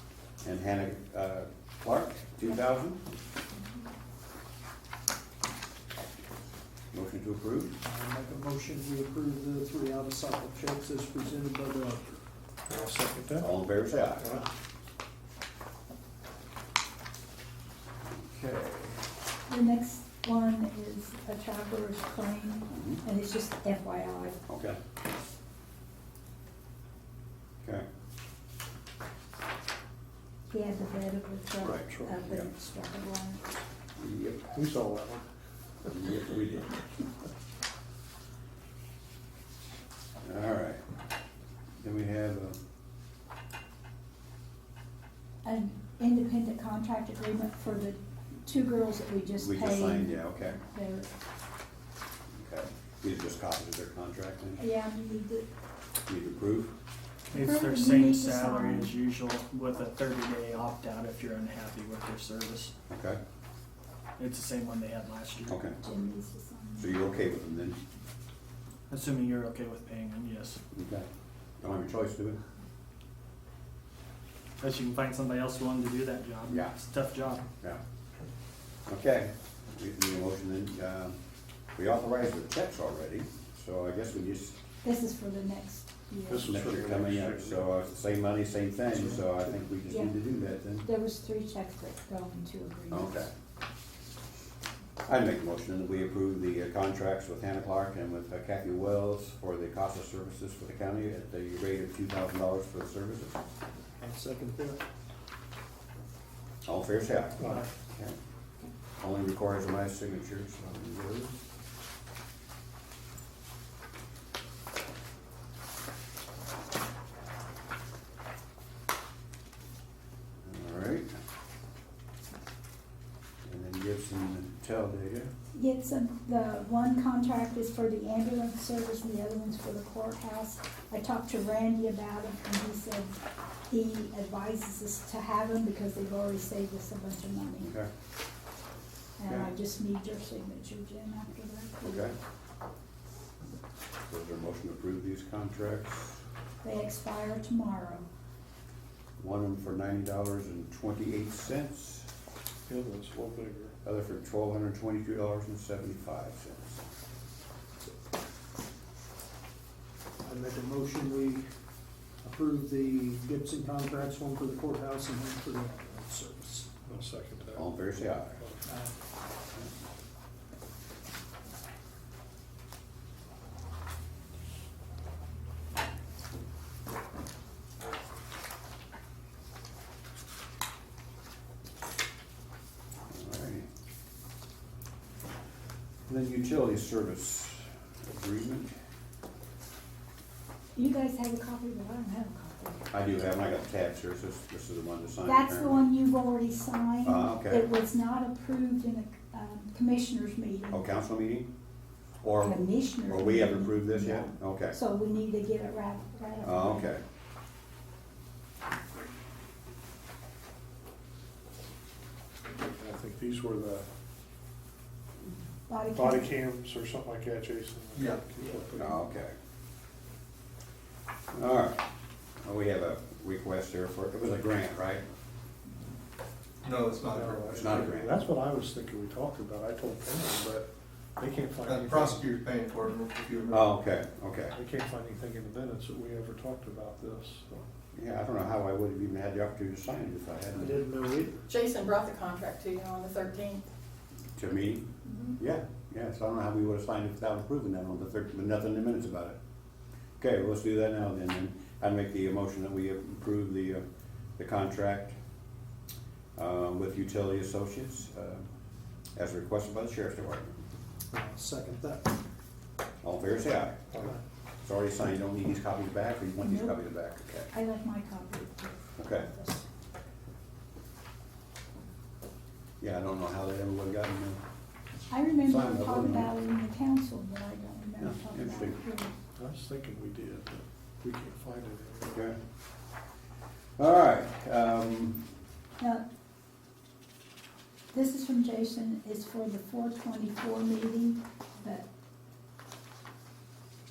And Hannah uh, Clark, two thousand. Motion to approve. I make a motion, we approve the three out-of-cycle checks as presented by the auditor. I'll second that. All in favor, say aye. Okay. The next one is a traveler's claim, Mhm. and it's just FYI. Okay. Okay, He had the bed of the truck, Right, sure, of the yeah. struggle one. yep, We saw that one. yep, we did. All right. Then we have, uh, An independent contract agreement for the two girls that we just we paid. just signed, yeah, okay, They're- okay. These are just copies of their contract then, Yeah, we need to, need to approve. It's their Perfect, you same need to salary sign. as usual with a thirty day opt out if you're unhappy with their service. okay, It's the same one they had last year. okay. Jim needs to sign. So you're okay with them then? Assuming you're okay with paying them, yes. Okay. Don't have a choice, do we? Unless you can find somebody else willing to do that job. Yeah. It's a tough job. Yeah. Okay, we need a motion then, uh, we authorized the checks already, so I guess we just, This is for the next year. This is- next year coming up, so uh, same money, same thing, so I think we just need to do that then. There was three checks that go into agreements. Okay. I'd make a motion that we approve the uh, contracts with Hannah Clark and with uh, Kathy Wells for the cost of services for the county at the rate of two thousand dollars for the services. I'll second that. All fair share. Aye. Okay. Only requires my signature, so I'm good. All right. And then Gibson Tell data. It's a, the one contract is for the ambulance service and the other one's for the courthouse. I talked to Randy about it and he said he advises us to have them because they've already saved us a bunch of money. Okay, And I Okay. just need your signature, Jim, after that. okay. Was there a motion to approve these contracts? They expire tomorrow. One of them for ninety dollars and twenty-eight cents, The other one's a little bigger. other for twelve hundred twenty-two dollars and seventy-five cents. I make a motion, we approve the Gibson contracts, one for the courthouse and one for the ambulance service. I'll second that. All in favor, say aye. Uh, Alrighty. And then utility service agreement. You guys have a copy, but I don't have a copy. I do have, I got the tabs here, so this, this is the one to sign. That's the apparently. one you've already signed. Ah, okay. It was not approved in the um, commissioners meeting. Oh, council meeting? Or, Commissioners. or we haven't meeting. approved this yet? No. Okay. So we need to get it right, right up. Oh, okay. I think these were the Body cam. body cams or something like that, Jason. Yeah. Oh, okay. Alright, well, we have a request there for, it was a grant, right? No, it's not a No, grant. It's not a grant. That's what I was thinking we talked about. I told Pam, but they can't find Uh, The anything. prosecutor's paying for it, if you remember. Oh, okay, okay. They can't find anything in the minutes that we ever talked about this, so. Yeah, I don't know how I would have even had the opportunity to sign it if I I hadn't. didn't know it. Jason brought the contract to you on the thirteenth. To me, yeah, yeah, so I don't know how we would have signed it without approving that on the third, but nothing in the minutes about it. Okay, well, let's do that now then, and I make the motion that we approve the, uh, the contract, uh, with Utility Associates, uh, as requested by the Sheriff's Department. I'll second that. All in favor, say aye. Uh, It's already signed, you don't need these copies back, or you want these Nope. copies back, okay? I left my copy. Okay. Yeah, I don't know how they ever would have gotten them. I remember Signed we up, talked wasn't it? about it in the council, but I don't remember Yeah, talking about it. interesting. here. I was thinking we did, but we can't find it. Okay. All right, um, Now, this is from Jason, it's for the four twenty-four meeting, but